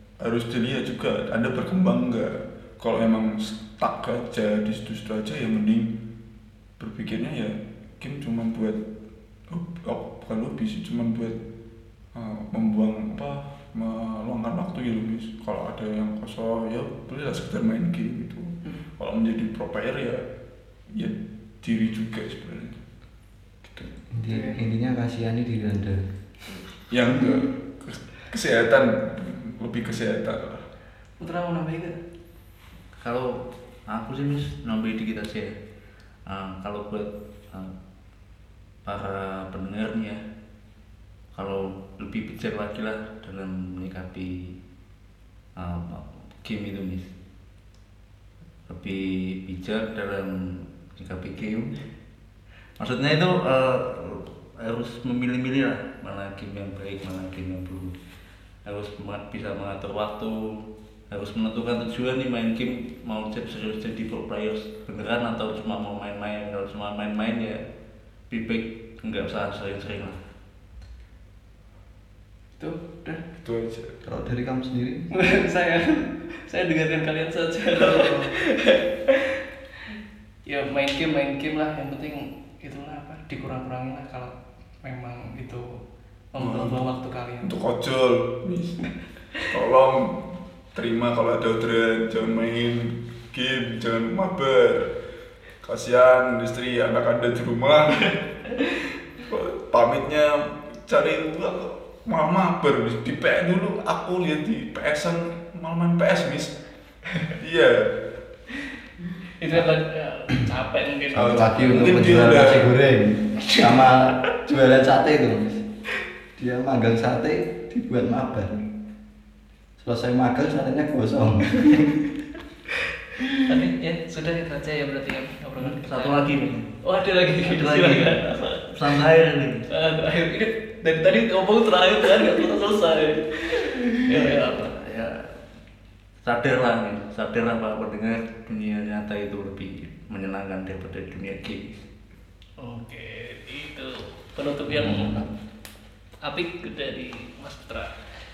harus dilihat juga anda berkembang nggak kalau emang stuck aja di situ-situ aja ya mending berpikirnya ya game cuma buat hobi- oh, bukan hobi sih cuma buat uh, membuang apa meluangkan waktu gitu guys kalau ada yang kosong ya bolehlah sekedar main game gitu kalau menjadi pro player ya ya diri juga sebenarnya gitu Inti- intinya kasihani diri anda yang ke kesehatan lebih kesehatan lah putra mau nambahin nggak? kalau aku sih mis nambahin dikit aja ya. Eh, kalau buat eh, para pendengarnya kalau lebih bijak lagi lah dalam menyikapi eh, game itu mis lebih bijak dalam menyikapi game maksudnya itu eh, harus memilih-milih lah mana game yang baik mana game yang buruk harus ma- bisa mengatur waktu harus menentukan tujuan nih main game mau jadi serius jadi pro players beneran atau cuma mau main-main kalau cuma main-main ya lebih baik nggak usah sering-sering lah itu udah itu aja kalau dari kamu sendiri saya saya dengarkan kalian saja ya main game main game lah yang penting itulah apa dikurang-kurangin lah kalau memang itu membuang waktu kalian untuk ojol Miss. tolong terima kalau ada orderan jangan main game jangan mabar kasihan istri anak anda di rumah pamitnya cari uang malah mabar Miss. di PS dulu aku lihat di PS an malah main PS miss iya itu adalah eh, capek mungkin Oh, satu lagi untuk mungkin dia penjualan udah- nasi goreng sama jualan sate itu Mas. dia magang sate dibuat mabar selesai magang satenya kosong tapi ya sudah itu aja ya berarti ya obrolan kita. satu lagi nih oh ada lagi Satu lagi. Silakan. pesan terakhir nih Eh, terakhir ini dari tadi ngomong terakhir kan nggak pernah selesai ya, ya apa ya sadarlah nih sadarlah pak pendengar dunia nyata itu lebih menyenangkan daripada dunia game Oke, itu penutup yang apik dari Mas Putra.